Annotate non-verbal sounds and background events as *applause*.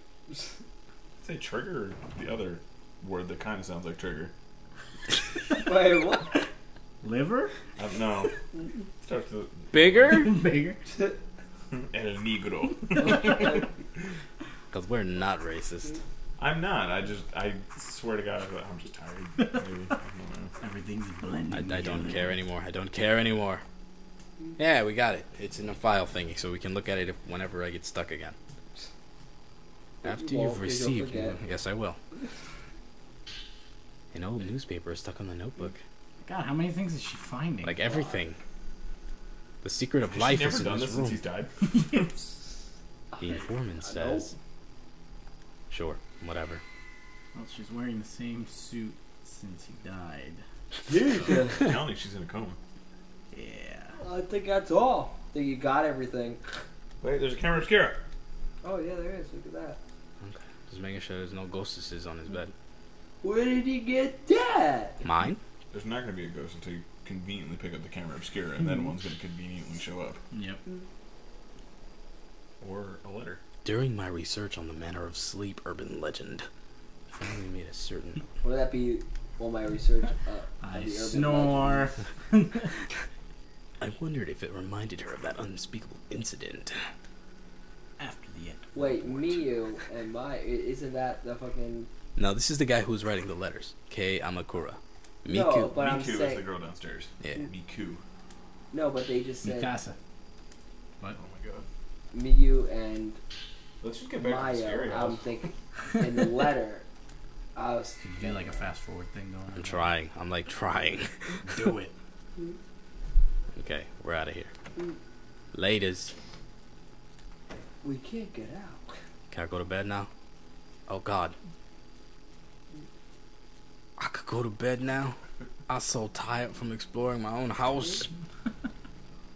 Say trigger or the other word that kind of sounds like trigger. Wait, what? *laughs* Liver? I don't. Starts with *laughs* Bigger? Bigger. El Negro. Because we're not racist. I'm not. I just. I swear to God, I'm just tired. *laughs* Maybe. I don't know. Everything's blending. I, I don't care anymore. I don't care anymore. Yeah, we got it. It's in a file thingy, so we can look at it if, whenever I get stuck again. After you have received, forget. yes, I will. An old newspaper is stuck on the notebook. God, how many things is she finding? Like everything. The secret of Has life is in done this this since room. he's died. *laughs* The informant I says. Sure, whatever. well, she's wearing the same suit since he died. Jesus. I don't think she's in a coma. Yeah. I think that's all. I think you got everything. Wait, there's a camera obscura. Oh yeah, there is. Look at that. Okay. Just making sure there's no ghostesses on his bed. Where did he get that? Mine? There's not going to be a ghost until you conveniently pick up the camera obscura, and then one's going to conveniently show up. Yep. Mm. Or a letter. During my research on the Manor of Sleep urban legend, I finally made a certain. Would that be all my research? Uh, I the snore. *laughs* I wondered if it reminded her of that unspeakable incident. After the end. Wait, Miyu and my isn't that the fucking No, this is the guy who's writing the letters. K. Amakura. Miku. No, but I'm is saying the girl downstairs. yeah. Miku. no, but they just said Mikasa. Oh my god. Miyu and Let's just get back to the Maya. scary I'm thinking in the letter. I was Can *laughs* you do like a fast forward thing going? I'm trying. I'm like trying. *laughs* Do it. Okay, we're out of here. Laters. We can't get out. Can I go to bed now? Oh God. I could go to bed now. I'm so tired from exploring my own house.